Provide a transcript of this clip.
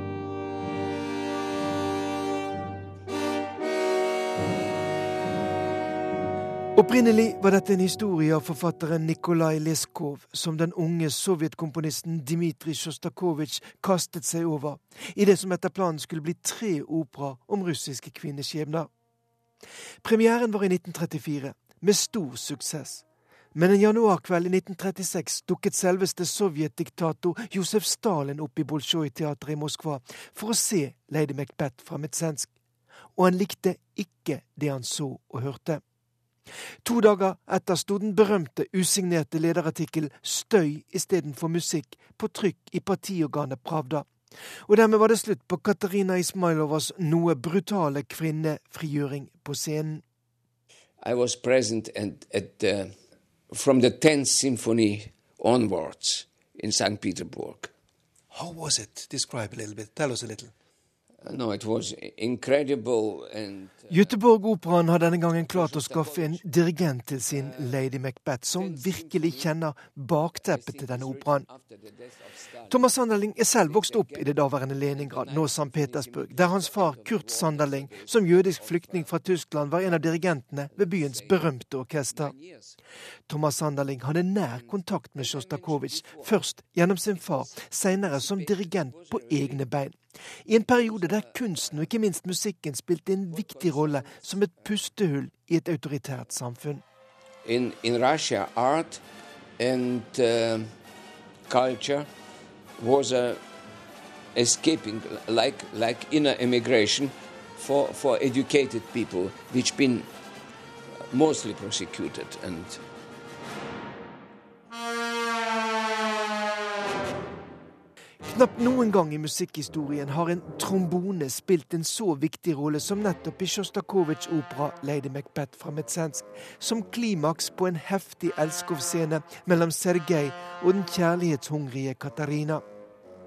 Opprinnelig var dette en historie av forfatteren Nikolai Leskov, som den unge sovjetkomponisten Dmitrij Sjostakovitsj kastet seg over i det som etter planen skulle bli tre opera om russiske kvinneskjebner. Premieren var i 1934, med stor suksess. Men en januarkveld i 1936 dukket selveste sovjetdiktator Josef Stalin opp i Bolsjoj-teatret i Moskva for å se Lady Macbeth fra Mitsensk, og han likte ikke det han så og hørte. To dager etter sto den berømte usignerte lederartikkel 'Støy istedenfor musikk' på trykk i partiorganet Pravda. Og dermed var det slutt på Katarina Ismailovas noe brutale kvinnefrigjøring på scenen. I was present at, at uh, from the 10th symphony onwards in St. Petersburg. How was it? Describe a little bit. Tell us a little. No, and Göteborg-operaen har denne gangen klart å skaffe en dirigent til sin Lady Macbeth, som virkelig kjenner bakteppet til denne operaen. Thomas Sanderling er selv vokst opp i det daværende Leningrad, nå St. Petersburg, der hans far Kurt Sanderling, som jødisk flyktning fra Tyskland, var en av dirigentene ved byens berømte orkester. Thomas Sanderling hadde nær kontakt med Sjostakovitsj, først gjennom sin far, senere som dirigent på egne bein. I en periode der kunsten og ikke minst musikken spilte en viktig rolle som et pustehull i et autoritært samfunn. In, in Russia, art and uh, culture was a escaping, like, like inner emigration for, for educated people, which been mostly prosecuted and Knapt noen gang i musikkhistorien har en trombone spilt en så viktig rolle som nettopp i Sjostakovitsjs opera 'Lady Macbeth' fra Metsensk, som klimaks på en heftig elskovsscene mellom Sergej og den kjærlighetshungrige Katarina.